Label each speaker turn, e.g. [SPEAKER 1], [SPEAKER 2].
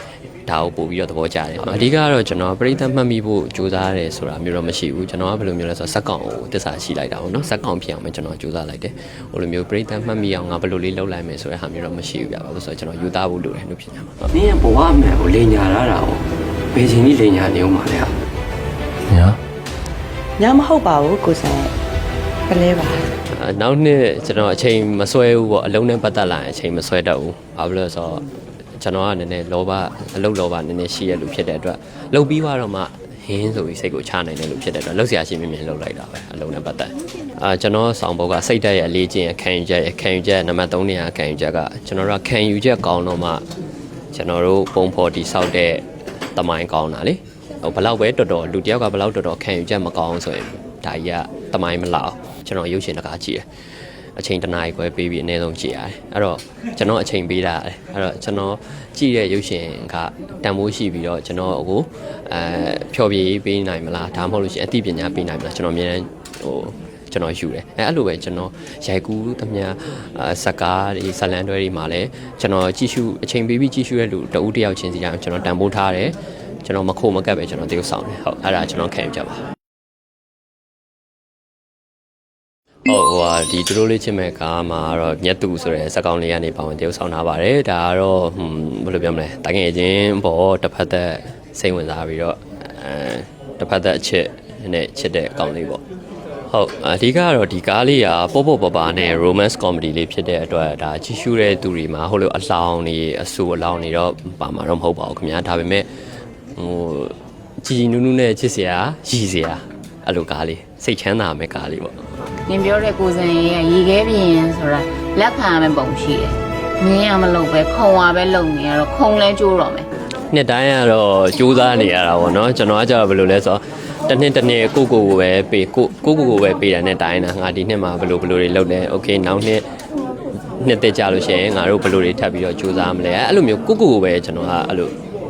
[SPEAKER 1] ဒါကိုပို့ပြီးတော့သဘောကျတယ်အဓိကတော့ကျွန်တော်ပရိသတ်မှတ်မိဖို့ကြိုးစားရတယ်ဆိုတာမျိုးတော့မရှိဘူးကျွန်တော်ကဘယ်လိုမျိုးလဲဆိုတော့ဇက်ကောင်ကိုတစ္ဆာရှိလိုက်တာပေါ့နော်ဇက်ကောင်ဖြစ်အောင်ပဲကျွန်တော်ကြိုးစားလိုက်တယ်ဟိုလိုမျိုးပရိသတ်မှတ်မိအောင်ငါဘယ်လိုလေးလုပ်လိုက်မယ်ဆိုတဲ့ဟာမျိုးတော့မရှိဘူးပြပါလို့ဆိုတော့ကျွန်တော်ယူသားဖို့လိုတယ်လို့ဖြစ်နေမှာ
[SPEAKER 2] မင်းရဲ့ဘဝအမှန်ကိုလိန်ညာရတာကို ဘယ်ချိန်ကြီးလိန်ညာနေဦးမှာလဲဟာ
[SPEAKER 3] ညာ
[SPEAKER 4] ညာမဟုတ်ပါဘူးကိုစံပလဲပါ
[SPEAKER 1] နောက်နှစ်ကျွန်တော်အချိန်မဆွဲဘူးပေါ့အလုံးနဲ့ပတ်သက်လာရင်အချိန်မဆွဲတတ်ဘူးဘာလို့လဲဆိုတော့ကျွန်တော်ကနည်းနည်းလောဘအလုပ်လောဘနည်းနည်းရှိရလို့ဖြစ်တဲ့အတွက်လှုပ်ပြီးသွားတော့မှဟင်းဆိုပြီးစိတ်ကိုချနိုင်တယ်လို့ဖြစ်တဲ့အတွက်လှုပ်ရှားရှင်မြင်မြင်လှုပ်လိုက်တာပဲအလုံးနဲ့ပတ်သက်အာကျွန်တော်ဆောင်ဘုတ်ကစိတ်ဓာတ်ရဲ့အလေးချင်းခံယူချက်ခံယူချက်နံပါတ်3နေရာခံယူချက်ကကျွန်တော်တို့ခံယူချက်ကောင်းတော့မှကျွန်တော်တို့ပုံဖော်တိဆောက်တဲ့ တမိုင်းကောင်းတာလေဟိုဘလောက်ပဲတော်တော်လူတယောက်ကဘလောက်တော်တော်ခံယူချက်မကောင်းဆိုရင်ဒါကြီးကတမိုင်းမလောက်ကျွန်တော်ရုပ်ရှင်တကားကြည့်တယ်အချိန်တစ်နာရီခွဲပေးပြီးအနည်းဆုံးကြည့်ရတယ်အဲ့တော့ကျွန်တော်အချိန်ပေးတာတယ်အဲ့တော့ကျွန်တော်ကြည့်တဲ့ရုပ်ရှင်ကတန်ဖိုးရှိပြီးတော့ကျွန်တော်ကိုအဲဖျော်ဖြေပေးနိုင်မလားဒါမှမဟုတ်လို့ရှိရင်အသိပညာပေးနိုင်မလားကျွန်တော်အများအားဟို ကျွန်တော်ယူတယ်အဲအဲ့လိုပဲကျွန်တော်ရိုက်ကူးသမျှအာဇက်ကားတွေဇတ်လန်တွဲတွေမှာလည်းကျွန်တော်ကြည့်ရှုအချိန်ပေးပြီးကြည့်ရှုတဲ့လူတဦးတစ်ယောက်ချင်းစီတိုင်းကျွန်တော်တန်ဖိုးထားတယ်ကျွန်တော်မခိုမကပ်ပဲကျွန်တော်တရုပ်ဆောင်တယ်ဟုတ်အဲ့ဒါကျွန်တော်ခံယူချက်ပါဟုတ်ဟိုဟာဒီသူတို့လေးချစ်မဲ့ကားမှာတော့မြတ်သူဆိုတဲ့ဇက်ကောင်လေးကနေပါဝင်တရုပ်ဆောင်ထားပါတယ်ဒါကတော့ဟွန်းဘယ်လိုပြောမလဲတကယ်ချင်းဘောတစ်ဖက်သက်စိတ်ဝင်စားပြီးတော့အဲတစ်ဖက်သက်အချစ်နဲ့ချစ်တဲ့အကောင်လေးပေါ့ ဟုတ်အဓိကကတော့ဒီကားလေးကပေါ့ပေါ့ပပနဲ့ romance comedy လေးဖြစ်တဲ့အတွက်ဒါကြည့်ရှုတဲ့သူတွေမှာဟိုလိုအလောင်းနေအဆူအလောင်းနေတော့ပါမှာတော့မဟုတ်ပါဘူးခင်ဗျာဒါပေမဲ့ဟိုကြည်ကြည်နူးနူးနဲ့ချစ်စရာရည်စရာအဲ့လိုကားလေးစိတ်ချမ်းသာမယ့်ကားလေးပေါ့
[SPEAKER 5] နင်ပြောတဲ့ကိုစံရဲ့ရေခဲပြင်းဆိုတာလက်ခံရမယ့်ပုံရှိတယ်။မင်းကမလုပ်ပဲခုံဝါပဲလုပ်နေရတော့ခုံလဲကျိုးတော့မယ်
[SPEAKER 1] နှစ်တိုင်းကတော့ကြိုးစားနေရတာပေါ့နော်ကျွန်တော်ကကြာဘယ်လိုလဲဆိုတော့ တနှစ်တနှစ်ကိုကိုကိုပဲပေးကိုကိုကိုကိုပဲပေးတာနဲ့တိုင်းတာငါဒီနှစ်မှာဘယ်လိုဘယ်လိုတွေလုပ်လဲโอเคနောက်နှစ်နှစ်သက်ကြလို့ရှိရင်ငါတို့ဘယ်လိုတွေထပ်ပြီးတော့စူးစမ်းမလဲအဲ့လိုမျိုးကိုကိုကိုပဲကျွန်တော်ကအဲ့လို